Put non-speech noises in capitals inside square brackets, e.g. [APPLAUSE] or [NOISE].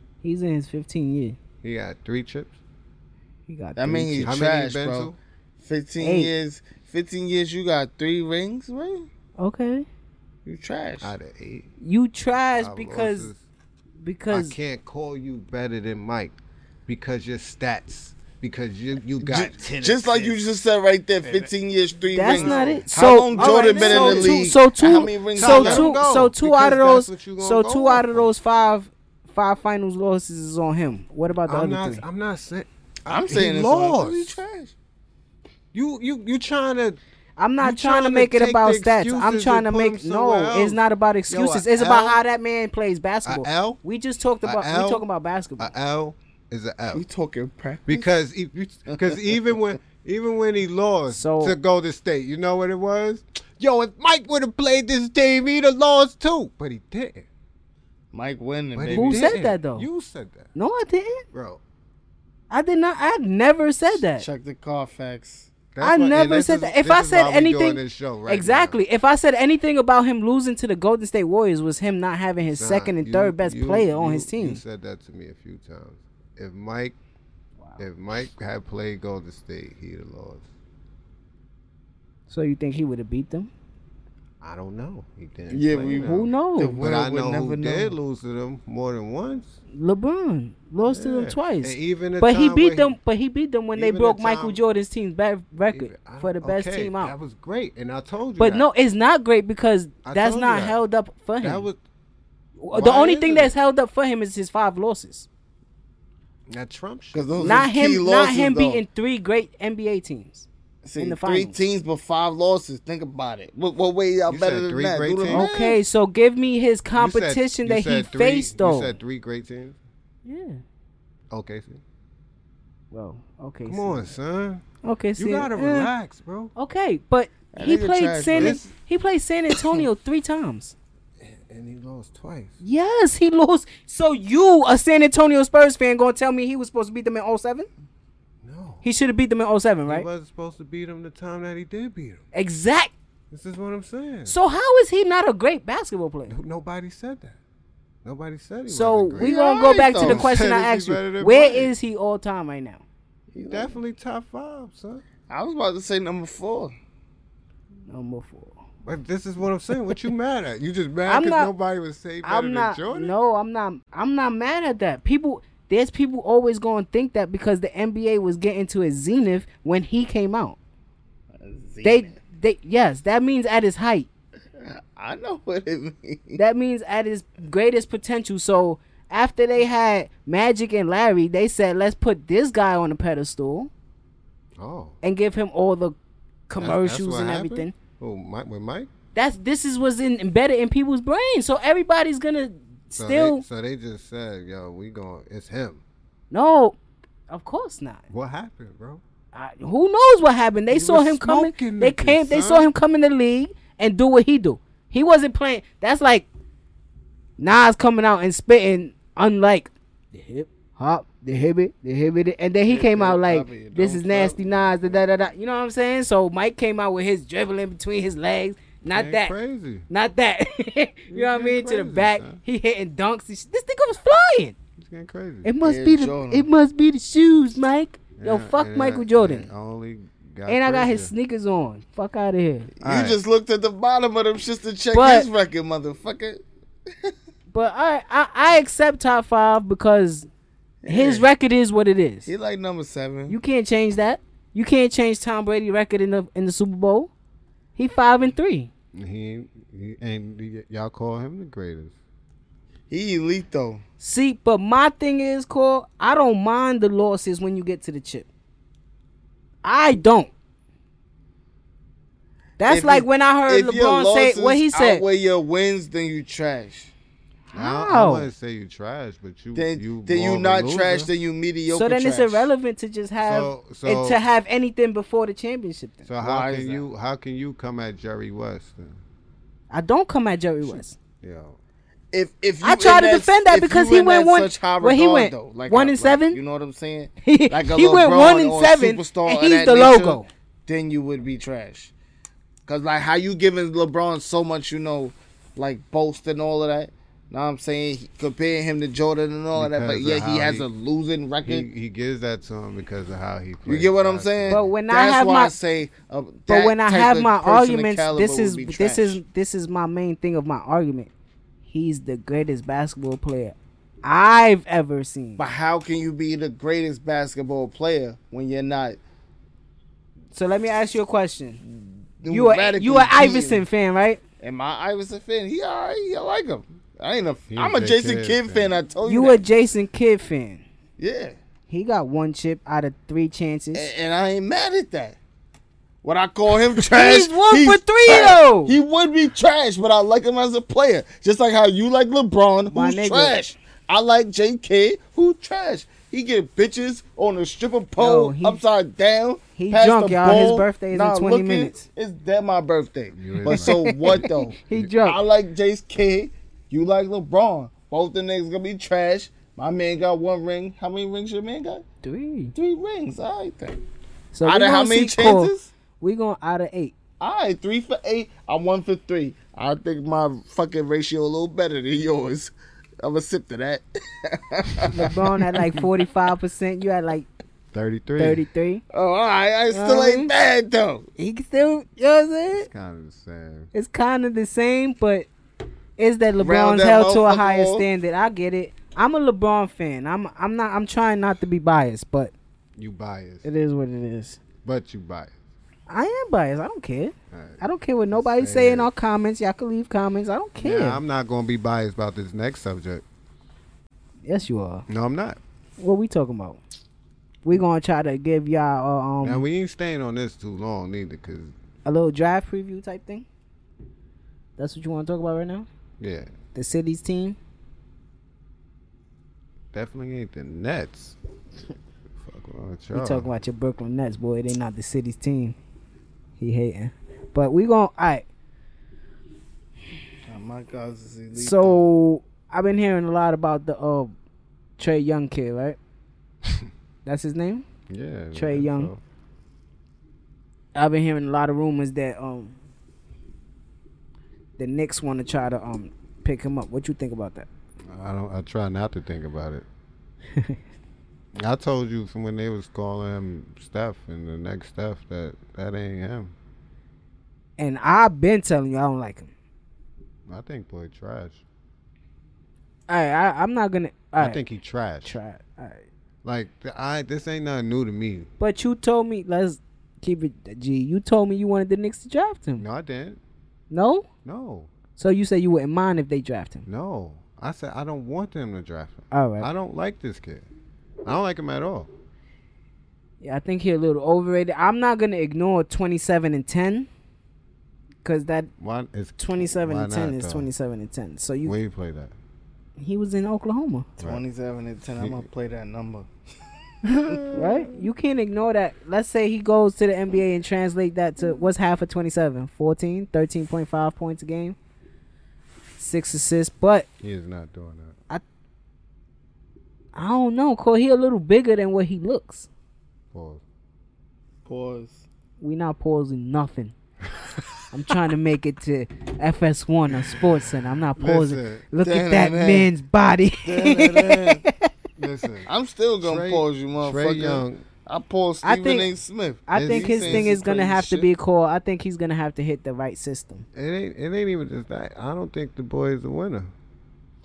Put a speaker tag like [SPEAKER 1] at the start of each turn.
[SPEAKER 1] He's in his 15 year.
[SPEAKER 2] He got three chips.
[SPEAKER 1] He got.
[SPEAKER 3] That
[SPEAKER 1] three
[SPEAKER 3] mean he
[SPEAKER 1] kids.
[SPEAKER 2] How many he
[SPEAKER 3] trash,
[SPEAKER 2] been
[SPEAKER 3] bro.
[SPEAKER 2] to?
[SPEAKER 3] Fifteen
[SPEAKER 1] Eight.
[SPEAKER 3] years. Fifteen years. You got three rings, man.
[SPEAKER 1] okay.
[SPEAKER 3] You trash.
[SPEAKER 2] Out of eight.
[SPEAKER 1] You trash
[SPEAKER 2] Five
[SPEAKER 1] because
[SPEAKER 2] losses. I
[SPEAKER 1] because
[SPEAKER 2] can't call you better than Mike because your stats. Because you you got
[SPEAKER 3] Ju-
[SPEAKER 2] ten.
[SPEAKER 3] Just like you
[SPEAKER 2] assists.
[SPEAKER 3] just said right there, 15 years, three
[SPEAKER 1] That's
[SPEAKER 3] rings.
[SPEAKER 1] not it.
[SPEAKER 3] How
[SPEAKER 1] So-
[SPEAKER 3] long
[SPEAKER 1] all
[SPEAKER 3] Jordan
[SPEAKER 1] right,
[SPEAKER 3] been
[SPEAKER 1] so
[SPEAKER 3] in the
[SPEAKER 1] two-
[SPEAKER 3] league?
[SPEAKER 1] so two-
[SPEAKER 3] How many rings
[SPEAKER 1] so
[SPEAKER 2] Let
[SPEAKER 3] let
[SPEAKER 2] him
[SPEAKER 1] two
[SPEAKER 3] him go?
[SPEAKER 2] go,
[SPEAKER 1] so two
[SPEAKER 2] because
[SPEAKER 1] out of
[SPEAKER 2] that's
[SPEAKER 1] those
[SPEAKER 2] what you gonna
[SPEAKER 1] so
[SPEAKER 2] go
[SPEAKER 1] two out of
[SPEAKER 2] for.
[SPEAKER 1] those five five finals losses is on him. What about the
[SPEAKER 2] I'm
[SPEAKER 1] other
[SPEAKER 2] not.
[SPEAKER 1] three?
[SPEAKER 2] I'm not saying.
[SPEAKER 3] I'm
[SPEAKER 2] He
[SPEAKER 3] saying it's
[SPEAKER 2] lost.
[SPEAKER 3] all You trash.
[SPEAKER 2] You you you trying to
[SPEAKER 1] I'm
[SPEAKER 2] You
[SPEAKER 1] not trying to
[SPEAKER 2] tryna
[SPEAKER 1] make it
[SPEAKER 2] take
[SPEAKER 1] about
[SPEAKER 2] the
[SPEAKER 1] stats. I'm
[SPEAKER 2] excuses
[SPEAKER 1] trying
[SPEAKER 2] and
[SPEAKER 1] to
[SPEAKER 2] put
[SPEAKER 1] make
[SPEAKER 2] 'em
[SPEAKER 1] no.
[SPEAKER 2] somewhere
[SPEAKER 1] It's
[SPEAKER 2] else.
[SPEAKER 1] not about
[SPEAKER 2] a
[SPEAKER 1] excuses. it's about
[SPEAKER 2] L-
[SPEAKER 1] how that man plays basketball.
[SPEAKER 2] A L-
[SPEAKER 1] we just talked
[SPEAKER 2] a
[SPEAKER 1] about.
[SPEAKER 2] L-
[SPEAKER 1] we talking about basketball.
[SPEAKER 2] a L is a L
[SPEAKER 3] We talking practice.
[SPEAKER 2] because because even when even when he lost
[SPEAKER 1] So-
[SPEAKER 2] to Golden State, you know what it was. Yo, if Mike would have played this game, he'd have lost too. But he didn't.
[SPEAKER 3] Mike winning,
[SPEAKER 2] But he
[SPEAKER 3] baby.
[SPEAKER 1] Who said
[SPEAKER 2] didn't.
[SPEAKER 1] that, though?
[SPEAKER 2] You said that,
[SPEAKER 1] no, I didn't.
[SPEAKER 2] bro.
[SPEAKER 1] I did not. I never said that.
[SPEAKER 3] Check the Carfax.
[SPEAKER 2] That's
[SPEAKER 1] I
[SPEAKER 2] why- and
[SPEAKER 1] never
[SPEAKER 2] this
[SPEAKER 1] said
[SPEAKER 2] is-
[SPEAKER 1] that. If
[SPEAKER 2] this
[SPEAKER 1] I
[SPEAKER 2] is
[SPEAKER 1] said
[SPEAKER 2] why we doing
[SPEAKER 1] anything,
[SPEAKER 2] this show right now.
[SPEAKER 1] exactly. If I said anything about him losing to the Golden State Warriors was him not having his
[SPEAKER 2] Nah,
[SPEAKER 1] second and
[SPEAKER 2] you-
[SPEAKER 1] third best
[SPEAKER 2] you-
[SPEAKER 1] player on
[SPEAKER 2] you-
[SPEAKER 1] his
[SPEAKER 2] You
[SPEAKER 1] team.
[SPEAKER 2] said that to me a few times. If Mike, if Mike had played Golden State, he'd have lost.
[SPEAKER 1] So you think he would have beat them?
[SPEAKER 2] I don't know. He didn't.
[SPEAKER 3] Yeah,
[SPEAKER 2] play
[SPEAKER 3] we-
[SPEAKER 2] them.
[SPEAKER 1] Who knows?
[SPEAKER 3] The
[SPEAKER 2] But
[SPEAKER 3] world
[SPEAKER 2] I
[SPEAKER 3] would
[SPEAKER 2] know
[SPEAKER 3] never
[SPEAKER 2] who did
[SPEAKER 3] know.
[SPEAKER 2] lose to them more than once.
[SPEAKER 1] LeBron lost to them
[SPEAKER 2] Yeah.
[SPEAKER 1] twice.
[SPEAKER 2] And even the
[SPEAKER 1] but he
[SPEAKER 2] time
[SPEAKER 1] beat
[SPEAKER 2] where
[SPEAKER 1] them. but he beat them when they
[SPEAKER 2] even the
[SPEAKER 1] broke Michael
[SPEAKER 2] time-
[SPEAKER 1] Jordan's team's bad record
[SPEAKER 2] Even- I
[SPEAKER 1] for the
[SPEAKER 2] don't-
[SPEAKER 1] best
[SPEAKER 2] okay,
[SPEAKER 1] team out.
[SPEAKER 2] That was great, and I told you.
[SPEAKER 1] but
[SPEAKER 2] that.
[SPEAKER 1] no, it's not great because
[SPEAKER 2] I
[SPEAKER 1] that's
[SPEAKER 2] told you
[SPEAKER 1] not
[SPEAKER 2] that.
[SPEAKER 1] held up for him.
[SPEAKER 2] that was
[SPEAKER 1] the
[SPEAKER 2] why
[SPEAKER 1] only
[SPEAKER 2] is
[SPEAKER 1] thing
[SPEAKER 2] it?
[SPEAKER 1] that's held up for him is his five losses.
[SPEAKER 2] that Trump shit.
[SPEAKER 3] Because those
[SPEAKER 1] Not
[SPEAKER 3] are key
[SPEAKER 1] him. not
[SPEAKER 3] losses,
[SPEAKER 1] him
[SPEAKER 3] though.
[SPEAKER 1] beating three great NBA teams.
[SPEAKER 3] See,
[SPEAKER 1] in the
[SPEAKER 3] three
[SPEAKER 1] finals.
[SPEAKER 3] teams but five losses. Think about it. What, what way y'all
[SPEAKER 2] You
[SPEAKER 3] better
[SPEAKER 2] said
[SPEAKER 3] than
[SPEAKER 2] three
[SPEAKER 3] that?
[SPEAKER 2] great
[SPEAKER 3] Do the
[SPEAKER 2] teams?
[SPEAKER 3] math.
[SPEAKER 1] Okay, so give me his
[SPEAKER 2] You said-
[SPEAKER 1] competition
[SPEAKER 2] you
[SPEAKER 1] that he
[SPEAKER 2] said three-
[SPEAKER 1] faced though.
[SPEAKER 2] You said three great teams.
[SPEAKER 1] yeah.
[SPEAKER 2] Okay, see.
[SPEAKER 1] Well, okay.
[SPEAKER 2] Come
[SPEAKER 1] see.
[SPEAKER 2] on, son.
[SPEAKER 1] Okay,
[SPEAKER 2] You
[SPEAKER 1] see.
[SPEAKER 2] gotta
[SPEAKER 1] eh,
[SPEAKER 2] relax, bro.
[SPEAKER 1] Okay, but
[SPEAKER 3] That
[SPEAKER 1] he
[SPEAKER 3] nigga
[SPEAKER 1] played
[SPEAKER 3] trash,
[SPEAKER 1] San
[SPEAKER 3] bro.
[SPEAKER 2] This-
[SPEAKER 1] he played San Antonio three times.
[SPEAKER 2] And he lost twice.
[SPEAKER 1] Yes, he lost. So you, a San Antonio Spurs fan, gonna tell me he was supposed to beat them in 07?
[SPEAKER 2] No.
[SPEAKER 1] He should have beat them in 07,
[SPEAKER 2] He
[SPEAKER 1] right?
[SPEAKER 2] wasn't supposed to beat him the time that he did beat him.
[SPEAKER 1] Exact.
[SPEAKER 2] This is what I'm saying.
[SPEAKER 1] So how is he not a great basketball player?
[SPEAKER 2] Nobody said that. Nobody said he
[SPEAKER 1] So
[SPEAKER 2] wasn't
[SPEAKER 1] we
[SPEAKER 2] great.
[SPEAKER 3] He
[SPEAKER 1] gonna go
[SPEAKER 3] alright,
[SPEAKER 1] back to
[SPEAKER 3] though.
[SPEAKER 1] the question I
[SPEAKER 2] Said he's
[SPEAKER 1] asked you.
[SPEAKER 2] better than
[SPEAKER 1] Where
[SPEAKER 2] Blake.
[SPEAKER 1] is he all time right now?
[SPEAKER 2] He definitely top five, son.
[SPEAKER 3] I was about to say number four.
[SPEAKER 1] Number four.
[SPEAKER 2] But this is what I'm
[SPEAKER 1] [LAUGHS]
[SPEAKER 2] saying. What you mad at? You just
[SPEAKER 1] I'm
[SPEAKER 2] mad because
[SPEAKER 1] not-
[SPEAKER 2] nobody was saying better
[SPEAKER 1] I'm
[SPEAKER 2] than
[SPEAKER 1] not.
[SPEAKER 2] Jordan?
[SPEAKER 1] No, I'm not. I'm not mad at that. People, there's people always gonna think that because the NBA was getting to its zenith when he came out. They, they, yes, that means at his height.
[SPEAKER 3] I know what it means.
[SPEAKER 1] That means at his greatest potential. So after they had Magic and Larry, they said, let's put this guy on a pedestal
[SPEAKER 2] Oh.
[SPEAKER 1] and give him all the
[SPEAKER 2] That- that's
[SPEAKER 1] commercials
[SPEAKER 2] what
[SPEAKER 1] and
[SPEAKER 2] happened?
[SPEAKER 1] everything.
[SPEAKER 2] Oh, Mike with Mike?
[SPEAKER 1] That's this is what's in, embedded in people's brains. So everybody's gonna
[SPEAKER 2] So
[SPEAKER 1] still
[SPEAKER 2] They, so they just said, yo, we going, it's him.
[SPEAKER 1] no. Of course not.
[SPEAKER 2] What happened, bro?
[SPEAKER 1] I, who knows what happened? They
[SPEAKER 2] You
[SPEAKER 1] saw
[SPEAKER 2] was
[SPEAKER 1] him coming.
[SPEAKER 2] smoking
[SPEAKER 1] They
[SPEAKER 2] niggas,
[SPEAKER 1] came. They
[SPEAKER 2] son.
[SPEAKER 1] saw him come in the league and do what he do. He wasn't playing. That's like Nas coming out and spitting. Unlike the hip hop, the hibbit, the hibbit, and then he came out like
[SPEAKER 3] hop, it
[SPEAKER 1] this
[SPEAKER 3] don't
[SPEAKER 1] is nasty Nas. Da, da da da. You know what I'm saying? So Mike came out with his dribbling between his legs. Not
[SPEAKER 2] Ain't
[SPEAKER 1] that.
[SPEAKER 2] Crazy.
[SPEAKER 1] Not that. [LAUGHS] you know what I
[SPEAKER 2] getting
[SPEAKER 1] mean? To the
[SPEAKER 2] crazy,
[SPEAKER 1] back,
[SPEAKER 2] son.
[SPEAKER 1] he hitting dunks. and shit. This nigga was flying.
[SPEAKER 2] It's getting crazy.
[SPEAKER 1] It must
[SPEAKER 3] Yeah,
[SPEAKER 1] be the.
[SPEAKER 3] Jordan.
[SPEAKER 1] It must be the shoes, Mike. Yo,
[SPEAKER 2] Yeah,
[SPEAKER 1] fuck
[SPEAKER 2] and
[SPEAKER 1] Michael
[SPEAKER 2] I-
[SPEAKER 1] Jordan.
[SPEAKER 2] and I only got
[SPEAKER 1] And I got
[SPEAKER 2] crazier.
[SPEAKER 1] his sneakers on. Fuck out of here.
[SPEAKER 3] You
[SPEAKER 2] Alright.
[SPEAKER 3] just looked at the bottom of them just to check
[SPEAKER 1] But-
[SPEAKER 3] his record, motherfucker. [LAUGHS]
[SPEAKER 1] But I I, I accept top five because his record is what it is.
[SPEAKER 3] He like number seven.
[SPEAKER 1] You can't change that. You can't change Tom Brady record in the in the Super Bowl. He five and three.
[SPEAKER 2] He, he and y- y'all call him the greatest.
[SPEAKER 3] He elite though.
[SPEAKER 1] See, but my thing is, Cole, I don't mind the losses when you get to the chip. I don't. That's
[SPEAKER 3] If
[SPEAKER 1] like
[SPEAKER 3] you-
[SPEAKER 1] when I heard
[SPEAKER 3] if your
[SPEAKER 1] LeBron say
[SPEAKER 3] losses
[SPEAKER 1] what he said.
[SPEAKER 3] Outweigh your wins, then you trash.
[SPEAKER 2] I, don't- I
[SPEAKER 1] How?
[SPEAKER 2] wouldn't say you trash, but you
[SPEAKER 3] Then
[SPEAKER 2] you
[SPEAKER 3] you, then
[SPEAKER 2] more
[SPEAKER 3] you
[SPEAKER 2] of a
[SPEAKER 3] not
[SPEAKER 2] loser.
[SPEAKER 3] trash. Then you mediocre.
[SPEAKER 1] so then
[SPEAKER 3] trash.
[SPEAKER 1] it's irrelevant to just have
[SPEAKER 2] So-
[SPEAKER 1] it-
[SPEAKER 2] so-
[SPEAKER 1] to have anything before the championship. Then
[SPEAKER 2] So how
[SPEAKER 3] Why is
[SPEAKER 2] can
[SPEAKER 3] that?
[SPEAKER 2] you how can you come at Jerry West then?
[SPEAKER 1] I don't come at Jerry West.
[SPEAKER 2] Yo,
[SPEAKER 3] If if you
[SPEAKER 1] I try
[SPEAKER 3] in
[SPEAKER 1] to defend that
[SPEAKER 3] if you
[SPEAKER 1] because he
[SPEAKER 3] in
[SPEAKER 1] went
[SPEAKER 3] that
[SPEAKER 1] one-
[SPEAKER 3] such high
[SPEAKER 1] where he
[SPEAKER 3] regard,
[SPEAKER 1] went
[SPEAKER 3] though, like
[SPEAKER 1] one
[SPEAKER 3] a-
[SPEAKER 1] and
[SPEAKER 3] like,
[SPEAKER 1] seven?
[SPEAKER 3] you know what I'm saying?
[SPEAKER 1] [LAUGHS] he
[SPEAKER 3] a
[SPEAKER 1] went
[SPEAKER 3] LeBron
[SPEAKER 1] one and
[SPEAKER 3] or a
[SPEAKER 1] seven,
[SPEAKER 3] superstar
[SPEAKER 1] and
[SPEAKER 3] of
[SPEAKER 1] he's
[SPEAKER 3] that
[SPEAKER 1] the
[SPEAKER 3] nature,
[SPEAKER 1] logo.
[SPEAKER 3] Then you would be trash. Cause like how you giving LeBron so much, you know, like boast and all of that. Know what I'm saying He- comparing him to Jordan and all of that, but
[SPEAKER 2] Because of
[SPEAKER 3] yeah,
[SPEAKER 2] how
[SPEAKER 3] he has
[SPEAKER 2] he-
[SPEAKER 3] a losing
[SPEAKER 2] he,
[SPEAKER 3] record.
[SPEAKER 2] he gives that to him because of how he plays.
[SPEAKER 3] you get what I'm saying?
[SPEAKER 1] But when I
[SPEAKER 3] That's
[SPEAKER 1] have
[SPEAKER 3] why
[SPEAKER 1] my-
[SPEAKER 3] I say, uh,
[SPEAKER 1] But
[SPEAKER 3] that
[SPEAKER 1] when I
[SPEAKER 3] type
[SPEAKER 1] have
[SPEAKER 3] of
[SPEAKER 1] my
[SPEAKER 3] person of
[SPEAKER 1] arguments,
[SPEAKER 3] caliber
[SPEAKER 1] this
[SPEAKER 3] would
[SPEAKER 1] is
[SPEAKER 3] be
[SPEAKER 1] this
[SPEAKER 3] trash.
[SPEAKER 1] is this is my main thing of my argument. He's the greatest basketball player I've ever seen.
[SPEAKER 3] But how can you be the greatest basketball player when you're not?
[SPEAKER 1] So let me ask you a question. You a you a
[SPEAKER 3] radically
[SPEAKER 1] Iverson
[SPEAKER 3] beating-
[SPEAKER 1] fan, right?
[SPEAKER 3] Am I Iverson fan? He alright. I like him. I ain't a.
[SPEAKER 2] He
[SPEAKER 3] am
[SPEAKER 2] a
[SPEAKER 3] a
[SPEAKER 2] J.
[SPEAKER 3] Jason
[SPEAKER 2] Kidd
[SPEAKER 3] Kidd
[SPEAKER 2] fan.
[SPEAKER 3] fan. I told you.
[SPEAKER 1] You a
[SPEAKER 3] that.
[SPEAKER 1] Jason Kidd fan.
[SPEAKER 3] yeah,
[SPEAKER 1] He got one chip out of three chances.
[SPEAKER 3] and, and I ain't mad at that. What I call him
[SPEAKER 1] [LAUGHS]
[SPEAKER 3] trash.
[SPEAKER 1] He's one for three,
[SPEAKER 3] trash.
[SPEAKER 1] though.
[SPEAKER 3] He would be trash, but I like him as a player. Just like how you like LeBron,
[SPEAKER 1] My
[SPEAKER 3] who's
[SPEAKER 1] nigga.
[SPEAKER 3] trash. I like JK, who trash. He get bitches on a stripper pole
[SPEAKER 1] Yo, he-
[SPEAKER 3] upside down.
[SPEAKER 1] he
[SPEAKER 3] past
[SPEAKER 1] drunk,
[SPEAKER 3] the
[SPEAKER 1] y'all. His
[SPEAKER 3] ball,
[SPEAKER 1] birthday is in
[SPEAKER 3] not
[SPEAKER 1] 20 minutes.
[SPEAKER 3] It's that my birthday.
[SPEAKER 2] You ain't [LAUGHS]
[SPEAKER 3] But so what though?
[SPEAKER 1] [LAUGHS] He
[SPEAKER 3] I
[SPEAKER 1] drunk.
[SPEAKER 3] like Jace Kidd. You like LeBron. Both the niggas gonna be trash. My man got one ring. How many rings your man got?
[SPEAKER 1] Three.
[SPEAKER 3] Three rings. All right then.
[SPEAKER 1] So
[SPEAKER 3] out
[SPEAKER 1] we
[SPEAKER 3] of how
[SPEAKER 1] gonna
[SPEAKER 3] many
[SPEAKER 1] see Cole.
[SPEAKER 3] chances?
[SPEAKER 1] We going out of eight.
[SPEAKER 3] All right, three for eight. I'm one for three. I think my fucking ratio a little better than yours. I'm a sip to that. [LAUGHS]
[SPEAKER 1] LeBron at like forty five percent. You at like
[SPEAKER 2] Thirty three.
[SPEAKER 1] thirty three.
[SPEAKER 3] oh, all right. I still
[SPEAKER 1] Um,
[SPEAKER 3] ain't bad though.
[SPEAKER 1] He can still. You know what I'm saying?
[SPEAKER 2] It's kind of the same.
[SPEAKER 1] It's kind of the same, but is that
[SPEAKER 3] Round
[SPEAKER 1] LeBron's
[SPEAKER 3] that
[SPEAKER 1] held to a
[SPEAKER 3] motherfucker
[SPEAKER 1] higher
[SPEAKER 3] off.
[SPEAKER 1] standard? I get it. I'm a LeBron fan. I'm. I'm not. I'm trying not to be biased, but
[SPEAKER 2] You biased,
[SPEAKER 1] it is what it is.
[SPEAKER 2] but you biased.
[SPEAKER 1] I am biased. I don't care.
[SPEAKER 2] All right.
[SPEAKER 1] I don't care what nobody
[SPEAKER 2] Same
[SPEAKER 1] say in
[SPEAKER 2] here.
[SPEAKER 1] our comments. Y'all can leave comments. I don't care.
[SPEAKER 2] Yeah, I'm not gonna be biased about this next subject.
[SPEAKER 1] yes, you are.
[SPEAKER 2] No, I'm not.
[SPEAKER 1] What we talking about? We gonna try to give y'all uh,
[SPEAKER 2] Now
[SPEAKER 1] um,
[SPEAKER 2] we ain't staying on this too long neither, cause
[SPEAKER 1] a little drive preview type thing. That's what you want to talk about right now.
[SPEAKER 2] yeah,
[SPEAKER 1] The city's team.
[SPEAKER 2] definitely ain't
[SPEAKER 1] [LAUGHS]
[SPEAKER 2] the Nets. Fuck wrong with
[SPEAKER 1] We
[SPEAKER 2] y'all.
[SPEAKER 1] talking about your Brooklyn Nets, boy. They not the city's team. He hating, but we gonna. All right.
[SPEAKER 3] Oh, my God, this is elite.
[SPEAKER 1] So I've been hearing a lot about the uh, Trey Young kid,
[SPEAKER 2] [LAUGHS]
[SPEAKER 1] right? That's his name.
[SPEAKER 2] yeah,
[SPEAKER 1] Trey
[SPEAKER 2] that's
[SPEAKER 1] Young.
[SPEAKER 2] all.
[SPEAKER 1] I've been hearing a lot of rumors that um, the Knicks want to try to um pick him up. What you think about that?
[SPEAKER 2] I don't. I try not to think about it.
[SPEAKER 1] [LAUGHS]
[SPEAKER 2] I told you from when they was calling him Steph and the next Steph that that ain't him.
[SPEAKER 1] And I've been telling you I don't like him.
[SPEAKER 2] I think boy trash.
[SPEAKER 1] All right, I, I'm not gonna. all
[SPEAKER 2] I
[SPEAKER 1] right,
[SPEAKER 2] think he trash.
[SPEAKER 1] try. it. All right.
[SPEAKER 2] like th- I this ain't nothing new to me.
[SPEAKER 1] But you told me let's keep it G. You told me you wanted the Knicks to draft him.
[SPEAKER 2] No, I didn't.
[SPEAKER 1] No.
[SPEAKER 2] No,
[SPEAKER 1] So you said you wouldn't mind if they draft him.
[SPEAKER 2] no. I said I don't want them to draft him.
[SPEAKER 1] All right.
[SPEAKER 2] I don't like this kid. I don't like him at all.
[SPEAKER 1] Yeah, I think he a little overrated. I'm not gonna ignore 27 and 10, cause that
[SPEAKER 2] Why is
[SPEAKER 1] 27
[SPEAKER 2] why
[SPEAKER 1] and 10
[SPEAKER 2] not,
[SPEAKER 1] is
[SPEAKER 2] though?
[SPEAKER 1] 27 and 10. So you
[SPEAKER 2] Where you play that?
[SPEAKER 1] he was in Oklahoma,
[SPEAKER 3] 27 and 10. I'm going to play that number.
[SPEAKER 1] right? You can't ignore that. Let's say he goes to the NBA and translate that to what's half of 27? 14, 13.5 points a game, six assists. But
[SPEAKER 2] He is not doing that.
[SPEAKER 1] I don't know, cause he a little bigger than what he looks.
[SPEAKER 2] Pause.
[SPEAKER 3] [LAUGHS] Pause.
[SPEAKER 1] We not pausing nothing. I'm trying to make it to FS1 or Sports Center. I'm not pausing.
[SPEAKER 2] Listen.
[SPEAKER 1] Look at that
[SPEAKER 3] Da-da-da.
[SPEAKER 1] man's body.
[SPEAKER 2] [LAUGHS] Listen,
[SPEAKER 3] I'm still going
[SPEAKER 2] Trey-
[SPEAKER 3] to pause you, motherfucker.
[SPEAKER 2] Trey Young.
[SPEAKER 3] I paused
[SPEAKER 1] I
[SPEAKER 3] Stephen
[SPEAKER 1] think-
[SPEAKER 3] A. Smith.
[SPEAKER 1] [LAUGHS] I
[SPEAKER 2] Is
[SPEAKER 1] think
[SPEAKER 2] he
[SPEAKER 1] his
[SPEAKER 2] saying
[SPEAKER 1] thing
[SPEAKER 2] some
[SPEAKER 1] is gonna
[SPEAKER 2] crazy
[SPEAKER 1] have to
[SPEAKER 2] shit?
[SPEAKER 1] be called. I think he's gonna have to hit the right system.
[SPEAKER 2] It ain't. It ain't even just that. I don't think the boy is a winner.